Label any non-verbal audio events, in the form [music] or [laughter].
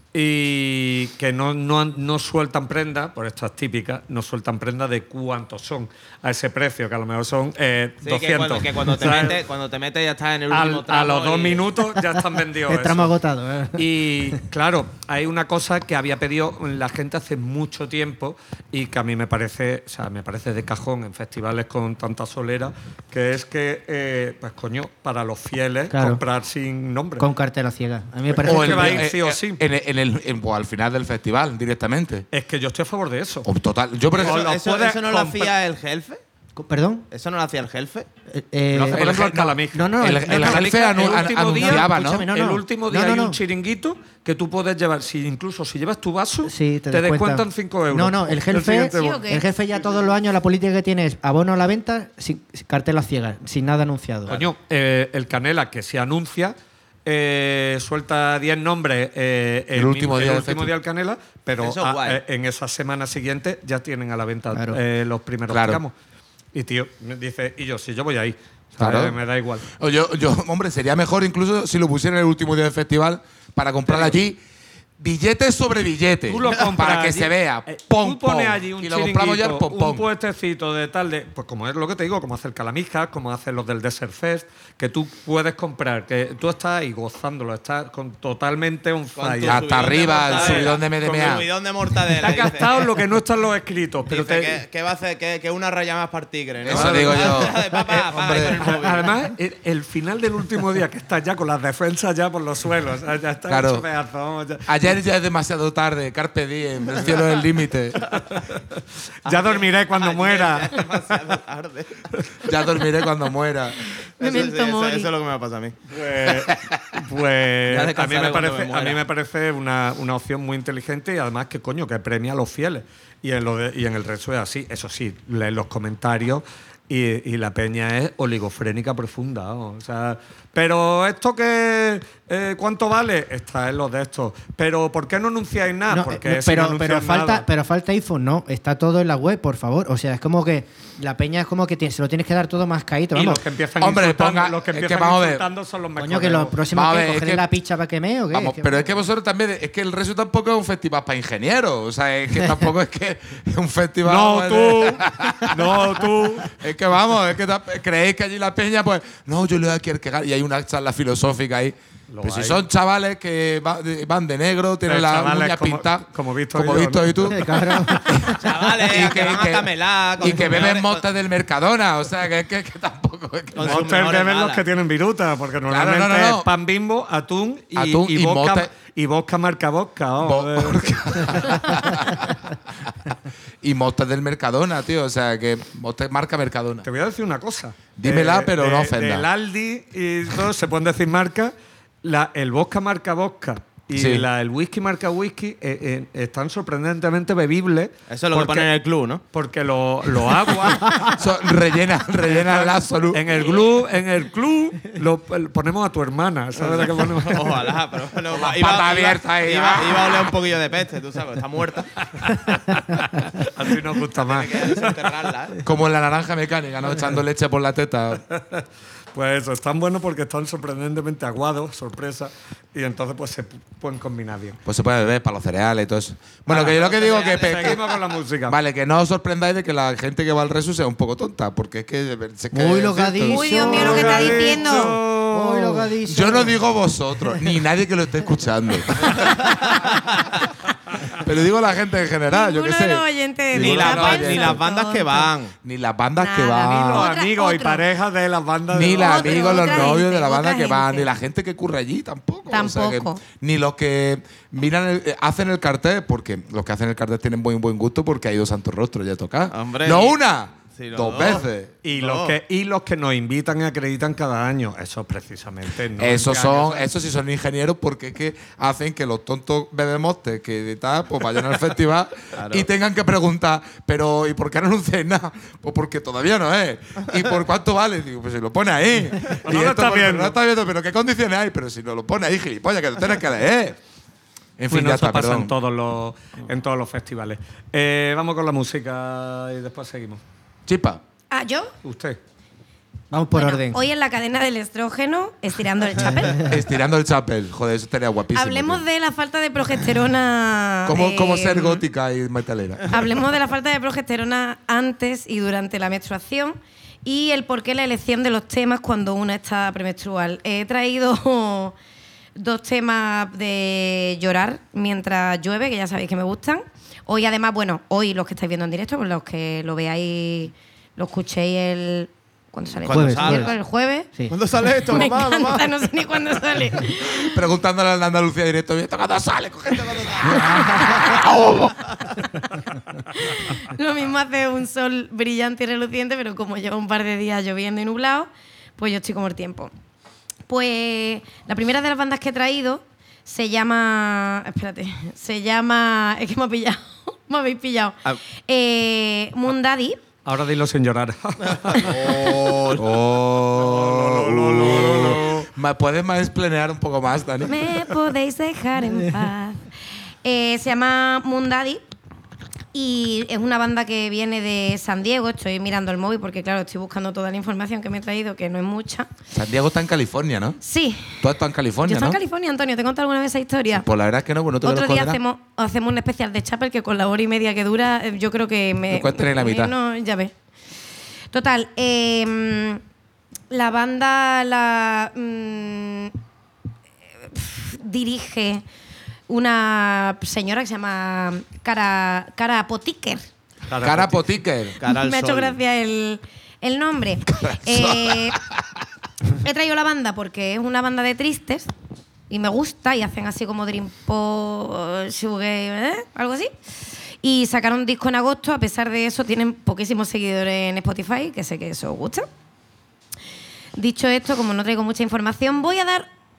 Y que no, no, han- no sueltan prenda, por estas típicas, no sueltan prenda de cuántos son a ese precio, que a lo mejor son eh, Sí, 200. que cuando, que cuando te ¿Sabes? metes cuando te metes ya estás en el Al- último tramo. a los dos y- minutos ya están [laughs] vendidos. El eso. tramo agotado. eh. Y claro, hay una cosa que había pedido la gente hace mucho tiempo y que a mí me parece, o sea, me parece de cajón en festivales con tanta solera, que es que, eh, pues coño, para los fieles Claro. comprar sin nombre. Con cartel a ciega. A mí me parece O que el va a ir eh, sí o eh, sí. En, el- en el- en- pues, al final del festival, directamente. es que yo estoy a favor de eso. O total. Yo, por O ejemplo, lo ¿Eso, eso- puedes eso no lo comprar. hacía el jefe? Co- ¿Perdón. ¿Eso no lo hacía el jefe? Eh, eh, Lo hace, por el ejemplo, Hel- el Calamija. no, no, el, el- el, no, no, Hellfest el anu- último an- día, anunciaba, ¿no? escúchame, no, el último día No, no, hay un no. chiringuito que tú puedes llevar, si incluso si llevas tu vaso, Sí, te, descuentan. descuentan 5 euros. No, no, el jefe, siguiente Sí, bono. ok. el jefe ya todos los años la política que tiene es abono a la venta sin, sin cartel a ciegas, sin nada anunciado. Coño, eh, el Canela que se anuncia, eh, suelta 10 nombres eh, El último mi- día el del último festival. día del Canela, pero Eso es a- guay. eh, en esa semana siguiente ya tienen a la venta Claro. eh, los primeros Claro. tramos. Y tío, me dice, y yo, si yo voy ahí, Claro. ¿sabes? me da igual. O Yo, yo, [laughs] hombre, sería mejor incluso si lo pusieran el último día del festival para comprar allí billete sobre billete. Tú lo compras Para que allí, se vea. eh, Pom, tú pones pom. allí un y lo compramos ya el chiringuito, pom, un pom. puestecito de tal de, pues como es lo que te digo, como hace el Calamijas, como hacen los del Desert Fest, que tú puedes comprar, que tú estás ahí gozándolo, estás con totalmente on Con tu fire. Hasta subidón de arriba, el mortadela. subidón de Con MDMA. el subidón de mortadela. Te has dice. gastado lo que no están los escritos, pero Dice, te- ¿qué, qué va a hacer? Que, que una raya más para el tigre, ¿no? Eso digo [laughs] yo. Pa, pa, pa, Hombre. con el móvil. Además, el, el final del último día que estás ya con las defensas ya por los suelos, o sea, ya está Claro. hecho pedazo, vamos, ya, Ayer ya es demasiado tarde. Carpe diem. El cielo es [laughs] el límite. ya dormiré cuando Ayer ya muera. es demasiado [laughs] tarde. Ya dormiré cuando muera. Eso, sí, Memento eso, mori. eso es lo que me pasa a mí. Pues, pues Ya a, mí descansaré me cuando parece, me a muera. mí me parece una, una opción muy inteligente y además que coño, que premia a los fieles. Y en, lo de- y en el resto es así. Eso sí, lees los comentarios y, y la peña es oligofrénica profunda. vamos. O sea, pero esto que. eh, ¿Cuánto vale? Está en los de estos. Pero ¿por qué no anunciáis nada? No, eh, ah, Porque no, si no pero, anunciáis pero, falta, nada- pero falta info, no. Está todo en la web, por favor. O sea, es como que la peña es como que tiene- se lo tienes que dar todo más caído. Y Vamos. los que empiezan Hombre, insultando, ponga- los que es que empiezan vamos a ver. insultando son los mejores. Coño, que lo próximo Vamos a que ver, es cogeré que- la picha para que me o qué. Vamos, ¿Qué- [laughs] pero es que vosotros también, es que el Resu tampoco es un festival para ingenieros. O sea, es que tampoco es que es un festival. No, pues, tú. de- No, tú. Es que vamos, es que ta- creéis que allí la peña, pues, no, yo le voy a querer cagar. Y hay una charla filosófica ahí. Lo Pero si hay. son chavales que va- de- van de negro, tienen Pero las chavales uñas como- pintadas. como visto como yo, visto ¿no? y [laughs] tú. Cabrón. Chavales, Y a que, van a camelar. con y que sus beben mejores- motas del Mercadona. O sea, que es que, que tampoco. es que- Con- sus Monster mejores beben los balas. que tienen viruta, porque normalmente no, no, no. es pan bimbo, atún y, Atún y, y vodka, mota. y vodka marca vodka. oh, Bo- eh. [laughs] y motas del Mercadona, tío. O sea, que motas marca Mercadona. Te voy a decir una cosa. Dímela, pero no ofenda. ofendas. El Aldi y todo se pueden decir marca. La, el vodka marca vodka y Sí. la, el whisky marca whisky eh, eh, están sorprendentemente bebibles. Eso es lo que porque- ponen en el club, ¿no? Porque lo, lo [laughs] agua. So- rellena, rellena el [laughs] absoluto. en el club, en el club lo ponemos a tu hermana. ¿sabes lo que ponemos? [laughs] Ojalá, pero bueno, las patas abiertas ahí, iba, va. iba a oler un poquillo de peste, tú sabes, está muerta. Así nos gusta más. Hay que desenterrarla, ¿eh? Como en la naranja [laughs] mecánica, ¿no? Echando leche por la teta. Pues eso, están buenos porque están sorprendentemente aguados, sorpresa, y entonces pues se pu- pueden combinar bien. Pues se puede beber para los cereales y todo eso. Bueno, que yo lo que digo que. pe- Seguimos con la música. Vale, que no os sorprendáis de que la gente que va al resu sea un poco tonta, porque es que. es que- [laughs] Muy lo que ha dicho. Uy, Dios mío, lo que está diciendo. Oh. Uy, lo que ha dicho. [laughs] Yo no digo vosotros, ni nadie que lo esté escuchando. Pero digo la gente en general, yo qué Ninguno de sé. los oyentes de Ni, Ninguno las de los ba- Discapel ni oyentes. las bandas que van. Ni las bandas que Nada, van. ni Los Otra- amigos y otro. parejas de las bandas de Ni los la- Otro, amigos, los otra novios gente, de la banda otra que van, gente. ni la gente que curra allí tampoco. O sea que- Tampoco. ni los que miran el- eh, hacen el cartel, porque los que hacen el cartel tienen muy buen gusto porque ha ido Santo Rostro ya a tocar. Hombre, no y- una, sí, los dos dos. veces. y los, No. que, y los que nos invitan y acreditan cada año. Eso precisamente no. esos Claro, son, eso- esos sí son ingenieros porque es que hacen que los tontos bebemostes que y tal, pues vayan al [laughs] festival y tengan que preguntar, pero ¿y por qué no anunciáis nada? Pues porque todavía no es. ¿Y por cuánto vale? Digo, pues si lo [laughs] pone ahí. No Y lo esto está porque viendo. No lo está viendo, pero ¿qué condiciones hay? Pero si no lo pone ahí, gilipollas, que lo tienes que leer. En fin, Bueno, ya eso está, pasa perdón. en todos los, en todos los festivales. Eh, vamos con la música y después seguimos. Chipa. Ah, ¿yo? Usted. Vamos por Bueno, orden. Hoy en la cadena del estrógeno, estirando el [laughs] chapel. Estirando el chapel. Joder, eso estaría guapísimo. Hablemos tío. de la falta de progesterona. ¿Cómo, eh, cómo ser gótica [laughs] y metalera? Hablemos de la falta de progesterona antes y durante la menstruación y el por qué la elección de los temas cuando una está premenstrual. He traído [laughs] dos temas de llorar mientras llueve, que ya sabéis que me gustan. Hoy además, bueno, hoy los que estáis viendo en directo, pues los que lo veáis, lo escuchéis el... ¿Cuándo sale? Cuando ¿El salga. miércoles, ¿El jueves? Sí. ¿Cuándo sale esto, Me mamá, mamá? encanta, no sé ni cuándo sale. [laughs] Preguntándole a la Andalucía directo, ¿esto cuándo sale? Cogete cuando sale. Lo mismo hace un sol brillante y reluciente, pero como lleva un par de días lloviendo y nublado, pues yo estoy como el tiempo. Pues la primera de las bandas que he traído se llama. Espérate, [laughs] se llama. Es que me ha pillado. [laughs] Me habéis pillado. Ah. Eh, Moon Daddy. Ahora dilo sin llorar. Oh, No, no, no, no, no, no. Ma- ¿Puedes más planear un poco más, Dani? Me podéis dejar en paz. Eh, se llama Moon Daddy y es una banda que viene de San Diego. Estoy mirando el móvil porque, claro, estoy buscando toda la información que me he traído, que no es mucha. San Diego está en California, ¿no? Sí. Tú has estado en California, Yo estoy ¿no? en California, Antonio. ¿Te he contado alguna vez esa historia? Pues la verdad es que no, bueno, te Otro lo día contarás. hacemos, hacemos un especial de Chapel que con la hora y media que dura, eh, yo creo que me. No cuesta ni la mitad. No, ya ves. Total, eh, la banda la mm, pf, dirige una señora que se llama Cara, Cara Potiker. Cara Potiker. Cara al [laughs] me ha hecho sol. gracia el, el [laughs] nombre. Eh, he traído la banda porque es una banda de tristes y me gusta y hacen así como Dream Pop, Shoegay, ¿eh? algo así. Y sacaron un disco en agosto, a pesar de eso tienen poquísimos seguidores en Spotify, que sé que eso os gusta. Dicho esto, como no traigo mucha información, voy a dar